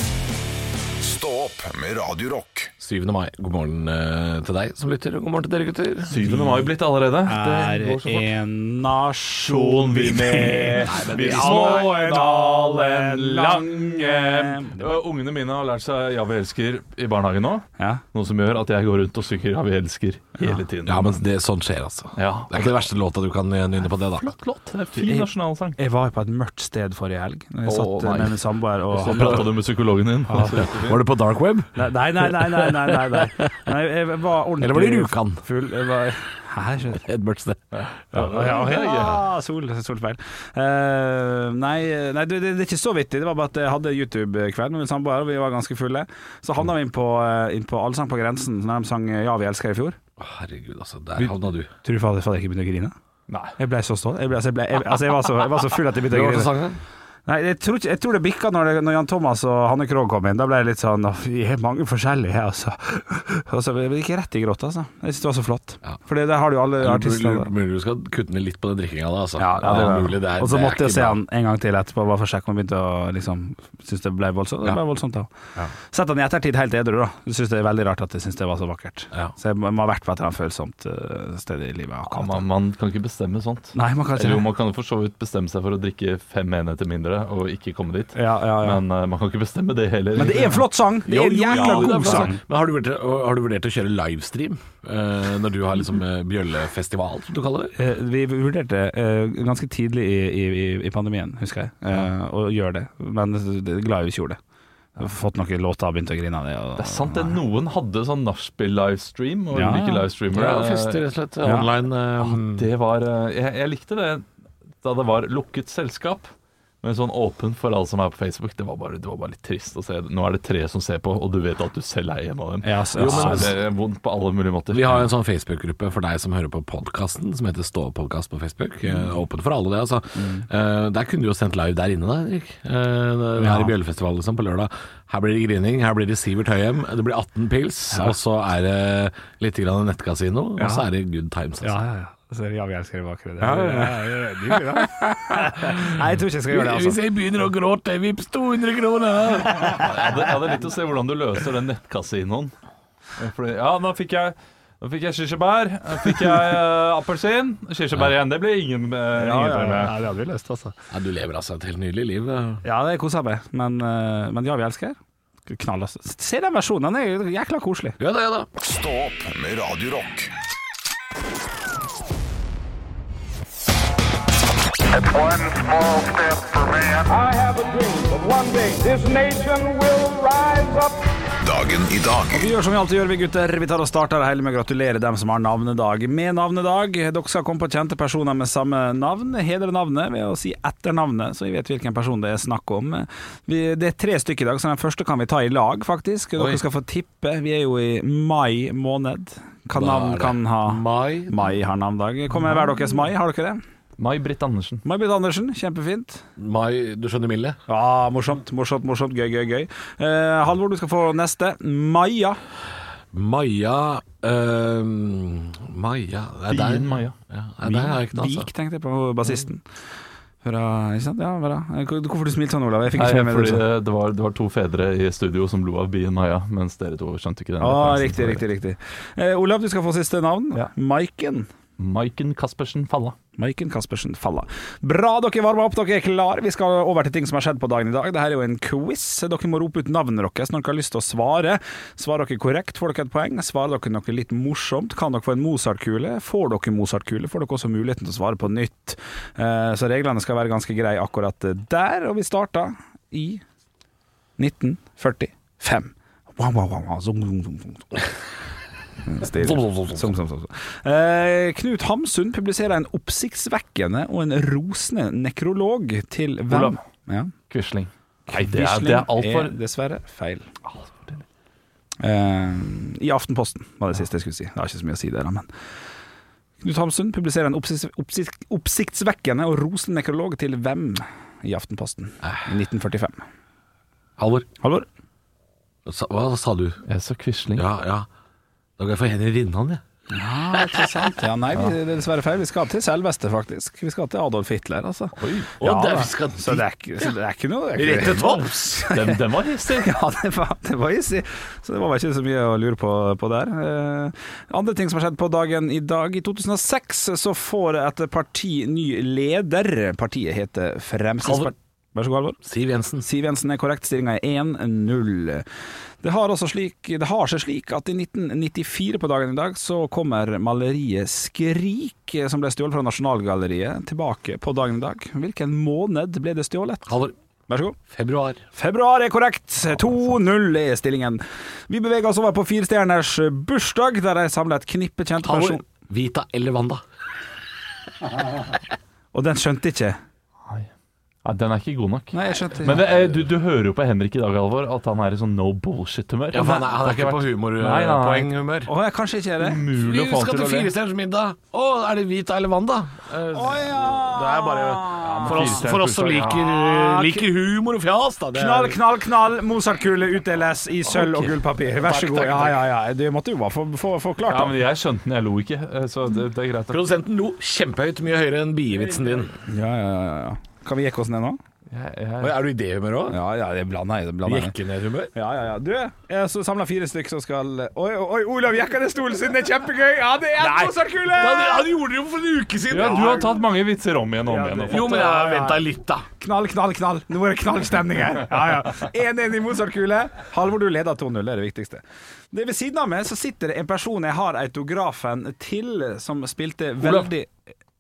Stå opp med Radio Rock. 7. mai. God morgen eh, til deg som lytter, og god morgen til dere gutter. 7. mai blitt allerede. Er Det går så fort. en nasjon vi med, vi små Småen, en Dalen, alen Lange lange Og Ungene mine har lært seg 'Ja, vi elsker' i barnehagen nå. Ja. Noe som gjør at jeg går rundt og synger 'Ja, vi elsker' hele tiden. Ja, men det, sånn skjer, altså. Ja. Det er ikke det verste låta du kan eh, nynne på det, da. Flott låt. Det er Fin nasjonalsang. Jeg var jo på et mørkt sted forrige helg. Når Jeg Å, satt eh, nei. med min samboer og Så prata du med psykologen din. Var du på dark web? Nei, nei, nei. nei, nei, nei, nei, nei. nei jeg var ordentlig Eller var det Rjukan? altså. Full. Jeg var, Hæ, jeg skjønner. Edvard Sted. Ja, ja, sol, solfeil. Eh, nei, nei det, det det er ikke så vittig. Det var bare at jeg hadde YouTube-kveld med min samboer, og vi var ganske fulle. Så havna vi inn på, eh, inn på Allsang på grensen, når de sang eh, 'Ja, vi elsker' i fjor. Herregud, altså. Der havna du. Tror du fader, fader jeg ikke begynte å grine? Nei. Jeg ble så stolt. Jeg, ble, altså, jeg, ble, jeg, altså, jeg, var, så, jeg var så full at jeg begynte å grine. Nei, jeg tror, ikke, jeg tror det bikka når, det, når Jan Thomas og Hanne Krogh kom inn. Da ble jeg litt sånn «Åh, Vi er mange forskjellige her, altså. Og så jeg gikk rett i gråt, altså. Jeg syns det var så flott. Ja. For det har du jo alle artistene. Mulig mulig du skal kutte ned litt på den drikkinga da, altså. Ja, ja, det var- mulig. Det er- og det så er måtte jeg ikke se bra. han en gang til etterpå, bare for å sjekke om han begynte å liksom Syns det ble voldsomt. Det Ja. ble voldsomt da. Sett han i ettertid helt edru, da. Jeg Syns det er veldig rart at jeg syns det var så vakkert. Ja. Så jeg må må ha vært på et eller annet følsomt eh, sted i livet. Ja, akkurat da. man, man kan ikke bestemme sånt. Nei, man kan Eller jo, ikke man kan for så vidt bestemme seg for å drikke fem enheter mindre og ikke komme dit. ja, ja, ja. Men, Men eh, man kan ikke bestemme det heller. det er en flott sang! Det Jo, er en jo, jækla ja, det er god bra. sang. Men har du vurdert, har du vurdert å kjøre livestream eh, når du har liksom eh, bjøllefestival, som du kaller det? Eh, Vi vurderte eh, ganske tidlig i, i, i- i pandemien, husker jeg, eh, å gjøre det. Men det er glad jeg ikke gjorde det. Jeg har Fått noen låter og begynt å grine av det. Og, Det er sant det. Noen hadde sånn nachspiel-livestream og Ja, ulike ja. livestreamere. rett og slett. Ja. Eh, Online. Det var eh, jeg, jeg likte det da det var lukket selskap. Men sånn åpen for alle som er på Facebook, det var bare, det var bare litt trist å se. Nå er det tre som ser på, og du vet at du selv er en av dem. Ja, altså, så, Jo, ja, men så- det er vondt på alle mulige måter. Vi har en sånn Facebook-gruppe for deg som hører på podkasten, som heter Ståpodkast på Facebook. Eh, Åpen for alle, det, altså. Eh, der kunne du jo sendt live der inne, da, Henrik. Uh, her Ja. i Bjøllefestivalen liksom, på lørdag. Her blir det grining, her blir det Sivert Høyem, det blir 18 pils, og så er det litt grann nettkasino, og så er det good times. ja, Altså. ja, ja. Så ja, vi elsker det vakre. Det, det er nydelig, da. Nei, jeg tror ikke jeg skal gjøre det, altså. jeg begynner å gråte, vips 200 kroner! Jeg hadde, jeg hadde litt å se hvordan du løser den nettkasinoen. Fordi, ja, nå fikk jeg nå fikk jeg kirsebær, nå fikk jeg eh, appelsin. Kirsebær igjen, det blir ingen, uh, Ja, ingen ja, ja. problem. Nei, det hadde vi lyst, altså. Ja, du lever altså et helt nydelig liv. Ja, det koser jeg meg. Men, eh, men ja, vi elsker. Knall, altså. Se den versjonen, den er jo jækla koselig. Ja da, ja da. Stå opp med Radio Rock. One small step for man. I have a dream that one day this nation will rise up. Dagen i dag. Vi gjør som vi alltid gjør, vi gutter. Vi tar og starter det hele med å gratulere dem som har navnedag med navnedag. Dere skal komme på kjente personer med samme navn. Hedre navnet ved å si etternavnet, så vi vet hvilken person det er snakk om. Vi, det er tre stykker i dag, så den første kan vi ta i lag, faktisk. Dere Oi. skal få tippe. Vi er jo i mai måned. Da Hva er navn det kan ha Mai. Mai har navnedag. Kommer hver deres mai, har dere det? May-Britt Andersen. May-Britt Andersen, kjempefint. Mai, du skjønner Mille? Ja, morsomt, morsomt, morsomt. Gøy, gøy, gøy. Eh, Halvor, du skal få neste. Maja. Maja øhm, Maja Det er der. Bien Maja. Ja, nei, der har jeg ikke noe, Vik, altså. tenkte jeg på bassisten. Høra, ikke sant? Ja, bra. Hvorfor du smilte sånn, Olav? Jeg fikk Nei, ikke med meg fordi det. det, det, var, det var to fedre i studio som lo av bien Maja, mens dere to skjønte ikke den. Å, referansen. riktig, riktig. riktig eh, Olav, du skal få siste navn. Ja. Maiken. Maiken Caspersen Falla. Maiken Caspersen Falla. Bra dere varmer opp, dere er klare. Vi skal over til ting som har skjedd på dagen i dag. Dette er jo en quiz. Dere må rope ut navnet deres når dere har lyst til å svare. Svarer dere korrekt, får dere et poeng. Svarer dere noe litt morsomt, kan dere få en Mozart-kule. Får dere Mozart-kule, får dere også muligheten til å svare på nytt. Eh, Så reglene skal være ganske greie akkurat der. Og vi starta i 1945. Wow, wow, wow, wow. Zoom, zoom, zoom, zoom. Stilig. Som, som, som, som. Eh, Knut Hamsun publiserer en oppsiktsvekkende og en rosende nekrolog til hvem? Olav. Ja. Quisling. Nei, det er, Quisling det er altfor er dessverre feil. Eh, I Aftenposten var det siste jeg skulle si. Det har ikke så mye å si der, da, men Knut Hamsun publiserer en oppsikt, oppsikt, oppsiktsvekkende og rosende nekrolog til hvem i Aftenposten Eh. i 1945? Halvor, Halvor? sa, hva sa du? Jeg sa Quisling. Ja, ja. Da går jeg for Henry Rinnan, jeg. Ja, ikke sant. Ja, nei, vi, det er dessverre feil. Vi skal til selveste, faktisk. Vi skal til Adolf Hitler, altså. Oi. Ja, der da. vi skal så det er, ikke- så det er ikke noe det er ikke- topps! Den, den var hissig. Ja, det var, det var hissig. Så det var vel ikke så mye å lure på, på der. Eh, andre ting som har skjedd på dagen i dag. I 2006 så får et parti ny leder. Partiet heter Halvor. Fremskrittspartiet. Vær så god, Halvor. Siv Jensen. Siv Jensen er korrekt, stillinga er 1-0. Det har, også slik, det har seg slik at i 1994 på dagen i dag så kommer maleriet 'Skrik', eh, som ble stjålet fra Nasjonalgalleriet, tilbake på dagen i dag. Hvilken måned ble det stjålet? Halvor. Vær så god. Februar. Februar er korrekt. 2-0 er stillingen. Vi beveger oss over på firestjerners bursdag, der de samler et knippe kjente Halvor. personer. Vita eller Wanda? Og den skjønte ikke. Ja, den er ikke god nok. Nei, jeg skjønte Men det, er- du, du hører jo på Henrik i dag, Alvor, at han er i sånn no bullshit-humør. Ja, for han er, han er Det ikke har på vært Nei, nei, nei. humorpoenghumør. Å, jeg kanskje ikke er det. Umulig Vi å få han skal til til å le. Firestjerners middag. Å, er det Vita eller Wanda? Eh, Det er bare For oss, for oss som liker, eh, liker humor og fjas, da. Det Knall, er, knall, knall. Mozartkule utdeles i sølv og gullpapir. Vær så god. Ja, ja, ja. Du måtte jo bare få få- forklart Ja, men det. jeg skjønte den, jeg lo ikke, eh, så det, det er greit. Jeg, Produsenten lo kjempehøyt, mye høyere enn bievitsen din. Ja, ja, ja, ja. Kan vi jekke oss ned nå? jeg, Er du i det humøret òg? Ja, ja, det blander jeg. det blander jeg. Jekke ned humør? Ja, ja, ja. Du, jeg så samler fire stykk som skal Oi, oi, Olav jekker ned stolen sin, det er kjempegøy! Ja, det er en Mozartkule! Han, han gjorde det jo for en uke siden! ja, du har tatt mange vitser om igjen og om igjen. og Jo, fått- men jeg har venta litt, da. Knall, knall, knall. Nå er det knallstemning her. Ja, ja. 1-1 i Mozart-kule. Halvor, du leder 2-0, det er det viktigste. Det Ved siden av meg så sitter det en person jeg har autografen til, som spilte veldig